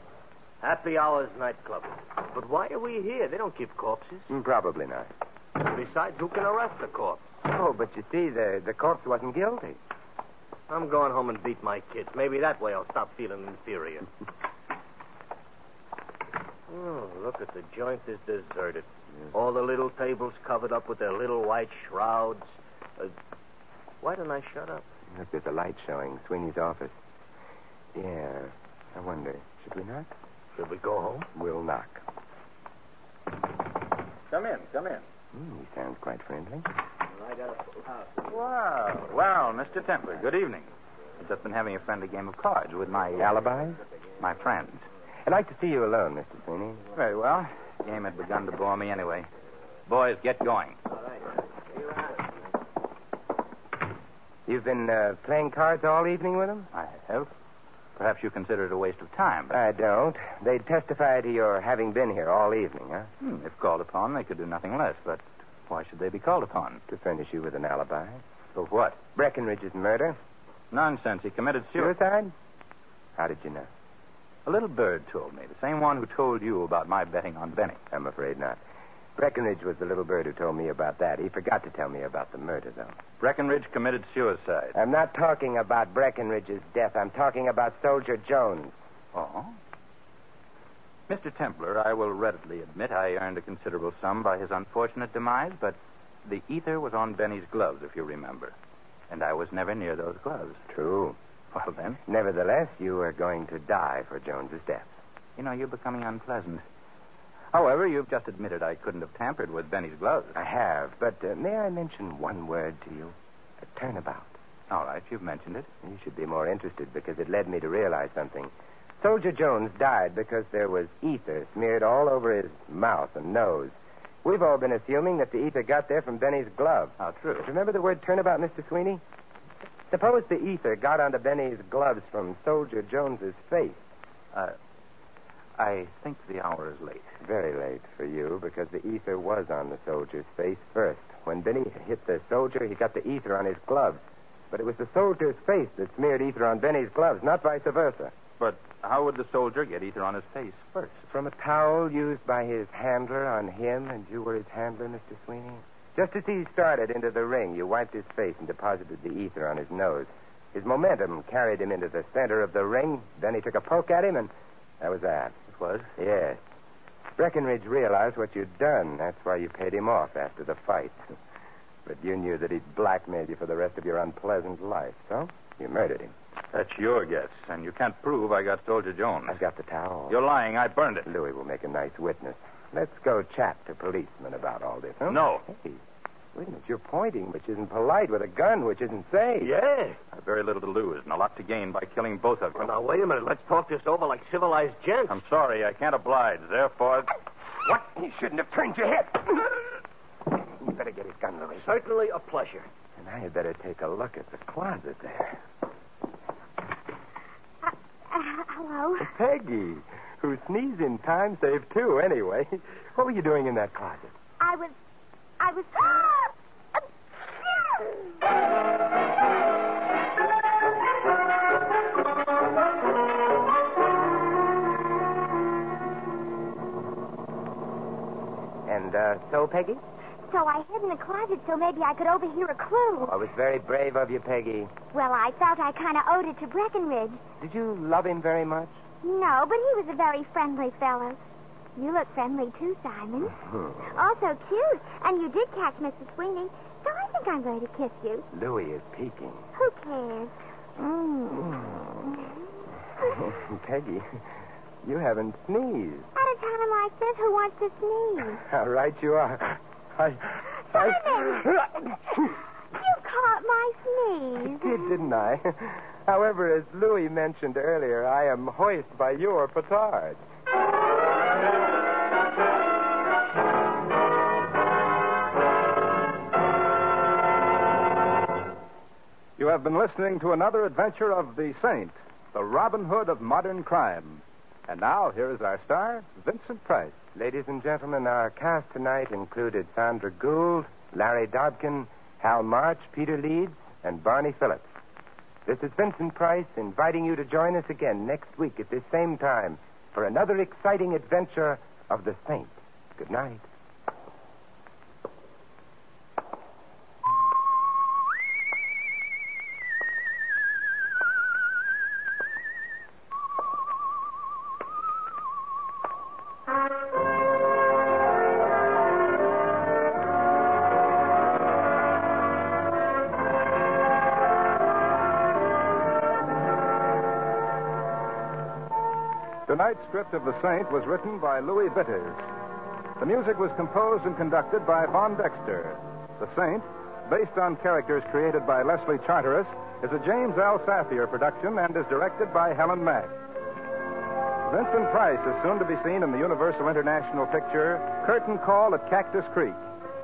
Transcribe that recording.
Happy Hours nightclub. But why are we here? They don't keep corpses. Mm, Probably not. Besides, who can arrest a corpse? Oh, but you see, the, the corpse wasn't guilty. I'm going home and beat my kids. Maybe that way I'll stop feeling inferior. Oh, look at the joint is deserted. All the little tables covered up with their little white shrouds. Uh, why didn't I shut up? Look, there's a light showing Sweeney's office. Yeah, I wonder, should we knock? Should we go home? We'll knock. Come in, come in. Mm, he sounds quite friendly. Wow. Well, Mr. Templer, good evening. I've just been having a friendly game of cards with my Alibis? my friends. I'd like to see you alone, Mr. Sweeney. Very well. Game had begun to bore me anyway. Boys, get going. You've been uh, playing cards all evening with them? I have. Perhaps you consider it a waste of time. but- I don't. They testify to your having been here all evening, huh? Hmm, if called upon, they could do nothing less. But why should they be called upon? To furnish you with an alibi. For what? Breckenridge's murder. Nonsense. He committed suicide. Suicide? How did you know? A little bird told me, the same one who told you about my betting on Benny. I'm afraid not. Breckenridge was the little bird who told me about that. He forgot to tell me about the murder, though. Breckenridge committed suicide. I'm not talking about Breckenridge's death. I'm talking about Soldier Jones. Oh? Mr. Templar, I will readily admit I earned a considerable sum by his unfortunate demise, but the ether was on Benny's gloves, if you remember. And I was never near those gloves. True. Well, then, Nevertheless, you are going to die for Jones's death. you know, you're becoming unpleasant. However, you've just admitted I couldn't have tampered with Benny's gloves. I have, but uh, may I mention one word to you? A turnabout. All right, you've mentioned it. You should be more interested because it led me to realize something. Soldier Jones died because there was ether smeared all over his mouth and nose. We've all been assuming that the ether got there from Benny's glove. How true. But remember the word turnabout, Mr. Sweeney? Suppose the ether got onto Benny's gloves from Soldier Jones's face. Uh, I think the hour is late. Very late for you because the ether was on the soldier's face first. When Benny hit the soldier, he got the ether on his gloves. But it was the soldier's face that smeared ether on Benny's gloves, not vice versa. But how would the soldier get ether on his face first? From a towel used by his handler on him, and you were his handler, Mr. Sweeney? Just as he started into the ring, you wiped his face and deposited the ether on his nose. His momentum carried him into the center of the ring. Benny took a poke at him, and that was that. It was. Yes. Breckenridge realized what you'd done. That's why you paid him off after the fight. But you knew that he'd blackmailed you for the rest of your unpleasant life, so you murdered him. That's your guess, and you can't prove I got Soldier Jones. I've got the towel. You're lying. I burned it. Louis will make a nice witness. Let's go chat to policemen about all this, huh? No. Hey, Wait a minute, you're pointing, which isn't polite, with a gun, which isn't safe. Yeah. I've very little to lose and a lot to gain by killing both of you. Well, now, wait a minute. Let's talk this over like civilized gents. I'm sorry, I can't oblige. Therefore, What? You shouldn't have turned your head. you better get his gun, Louis. Certainly a pleasure. And I had better take a look at the closet there. Uh, hello? Peggy, who sneezed in time saved two, anyway. What were you doing in that closet? I was. I was. And, uh, so, Peggy? So I hid in the closet so maybe I could overhear a clue. Uh, I was very brave of you, Peggy. Well, I felt I kind of owed it to Breckenridge. Did you love him very much? No, but he was a very friendly fellow. You look friendly too, Simon. Uh-huh. Also cute. And you did catch Mrs. Sweeney. So I think I'm going to kiss you. Louis is peeking. Who cares? Mm. Oh, Peggy, you haven't sneezed. At a time like this, who wants to sneeze? How right you are. I. Simon! you caught my sneeze. did, didn't I? However, as Louis mentioned earlier, I am hoist by your petard. You have been listening to another adventure of the Saint, the Robin Hood of modern crime. And now, here is our star, Vincent Price. Ladies and gentlemen, our cast tonight included Sandra Gould, Larry Dobkin, Hal March, Peter Leeds, and Barney Phillips. This is Vincent Price inviting you to join us again next week at this same time for another exciting adventure of the Saint. Good night. Tonight's script of The Saint was written by Louis Bitters. The music was composed and conducted by Von Dexter. The Saint, based on characters created by Leslie Charteris, is a James L. Safier production and is directed by Helen Mack. Vincent Price is soon to be seen in the Universal International picture Curtain Call at Cactus Creek.